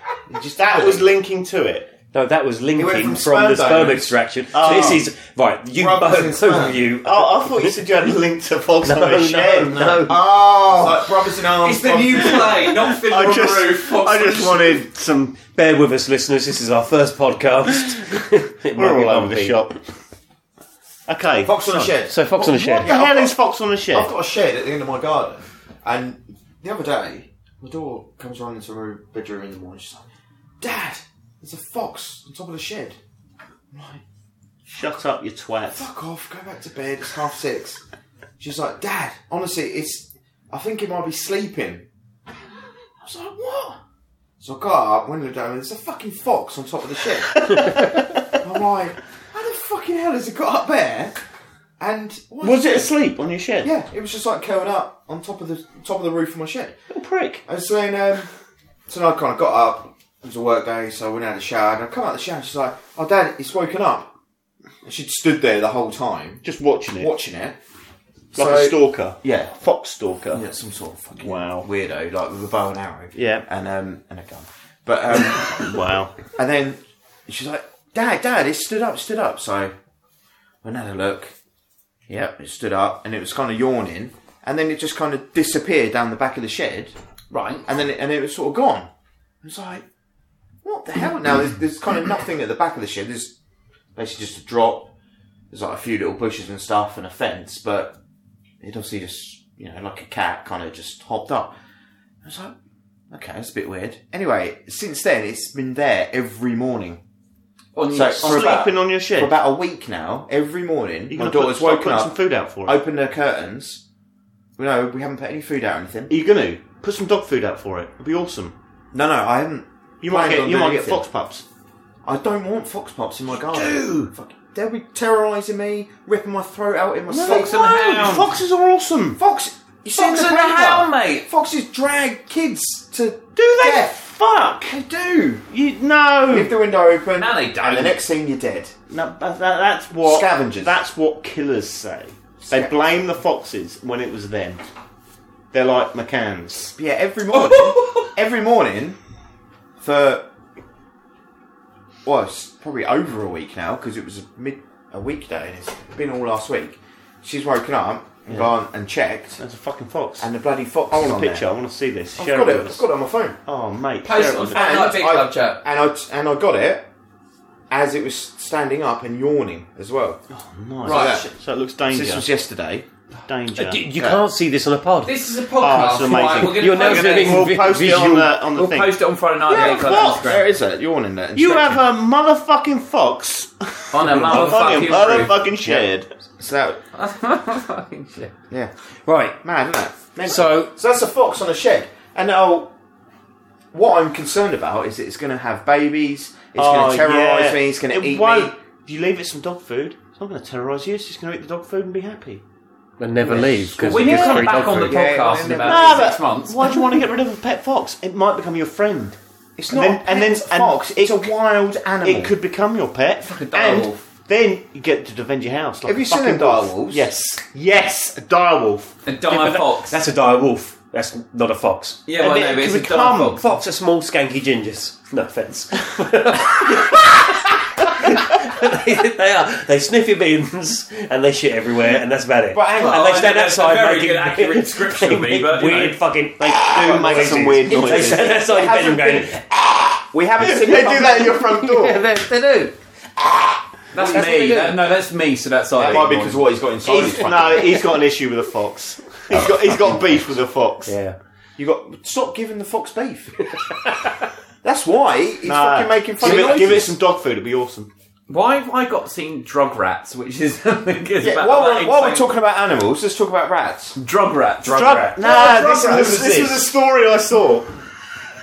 Just That was linking to it. No, that was linking went from, from sperm the sperm donors. extraction. Oh. So this is right. You Rubbers both, in both sperm. of you. Oh, I thought you said you had a link to Fox no, on a no, shed. no. Oh, like brothers in arms. It's the new play, not film on I a just, roof. Fox I on a just shed. wanted some. Bear with us, listeners. This is our first podcast. It might We're be all over the lumpy. shop. Okay. Fox on a shed. So fox on a What shed. the hell I've is Fox on a I've shed? got a shed at the end of my garden, and the other day, my daughter comes running into her bedroom in the morning. She's like, "Dad, there's a fox on top of the shed." I'm like, Shut up, you twat. "Fuck off, go back to bed. It's half six. She's like, "Dad, honestly, it's. I think it might be sleeping." I was like, "What?" So I got up, went to the door, and there's a fucking fox on top of the shed. I'm like, "How the fucking hell has it got up there?" And what Was it asleep on your shed? yeah, it was just like curled up on top of the top of the roof of my shed. Little prick. And so then, um, so then I kind of got up, It was a work day, so I went out of the shower. And I come out of the shower, and she's like, "Oh, Dad, it's woken up." And she'd stood there the whole time Just watching it. watching it. like so- a stalker. Yeah, Fox stalker. yeah, some sort of fucking Wow. weirdo, like with a bow and arrow. Yeah. and um, and a gun. But um, Wow. And then she's like, Dad, Dad, it stood up, stood up. So I went and had a look. Yep, it stood up and it was kind of yawning. And then it just kind of disappeared down the back of the shed. Right. And then it, and it was sort of gone. It was like, what the hell? Now there's, there's kind of nothing at the back of the shed. There's basically just a drop. There's like a few little bushes and stuff and a fence, but it obviously just, you know, like a cat kind of just hopped up. I was like, okay, that's a bit weird. Anyway, since then it's been there every morning. On So your for about, Sleeping on your for shed. about a week now, every morning, You're my gonna put, daughter's start woken putting some up, food out for it. opened her curtains. Well, No, we haven't put any food out or anything. Are you gonna put some dog food out for it? It'd be awesome. No, no, I haven't. You might planned get on you doing might get anything. fox pups. I don't want fox pops in my garden. Fuck, They'll be terrorising me, ripping my throat out in my sleep. Fox and the Hound. Foxes are awesome. Fox, you see Fox in the and the paper? Hound, mate. Foxes drag kids to do they? death. Fuck. They do. You no. Leave the window open. No, they And the don't. next thing, you're dead. no that, that- that's what Scavengers. That's what killers say. They Sca- blame the foxes when it was them. They're like McCanns. But yeah, every morning, every morning for well, it's probably over a week now because it was a mid a weekday and it's been all last week. She's woken up and gone and checked, That's a fucking fox. and the bloody fox. I is want a on picture. there. I want to see this. I've Share got it it. with I've us. got it on my phone. Oh mate, Post share it it on with us. Facebook. I like big I- club chat. and I and I got it as it was standing up and yawning as well. Oh, Nice. Right. Yeah. So it looks So danger. this was yesterday. danger. You, you can't see this on a pod. This is a Oh, podcast. it's amazing. right, we're You're going to now post doing- it. We'll vi- post it on visual- the on the We'll thing. post it on Friday night. Yeah, Night of Club course. on There Instagram. is it yawning there. and You stretching. have a motherfucking fox On a on a fucking motherfucking motherfucking shed. so that, Motherfucking shit. yeah. Right. Mad, isn't it? Mental. So- so that's a fox on a shed. And now, what I'm concerned about is it's going to have babies. It's going to terrorise me. It's going Oh, It to eat won't. me. If you leave it some dog food, it's not going to terrorise you. It's just going to eat the dog food and be happy. And never leave. Cause We it need to gets come free back dog on the food. Yeah, podcast in yeah, about yeah. six months. Ah, Why do you want to get rid of a pet fox? It might become your friend. It's And not. then- a and then- pet and fox. it's a it- wild animal. It could become your pet. like a direwolf. and then you get to defend your house. Like Have a you seen fucking them wolf. direwolves? Yes. Yes, a direwolf. A dire fox. That's a dire wolf. That's not a fox. yeah, well, and no, it but it's a could dire become- fox. Fox are small, skanky gingers. No offence. they, they are. They sniff your beans and they shit everywhere, and that's about it. But hang on. and they stand That's a outside very making good accurate weird- description of me, they make but, you weird know. fucking. They Do do make some weird They noises. stand outside your bedroom going. we haven't seen They do that at your front door. yeah, they, they do. That's That's what me. they do. That- no, that's me. So that's I. That might be because of what he's got inside his He's, front no, he's got an issue with a fox. He's got he's got beef with a fox. Yeah. You got stop giving the fox beef. That's why he's fucking making fun give of it, give it noises. some dog food. It'd be awesome. Why have I got seen drug rats? Which is is Yeah, about while, that we're, while we're insane- talking about animals, let's talk about rats. drug rats. Drug, Drug, nah, this, was, this was a story I saw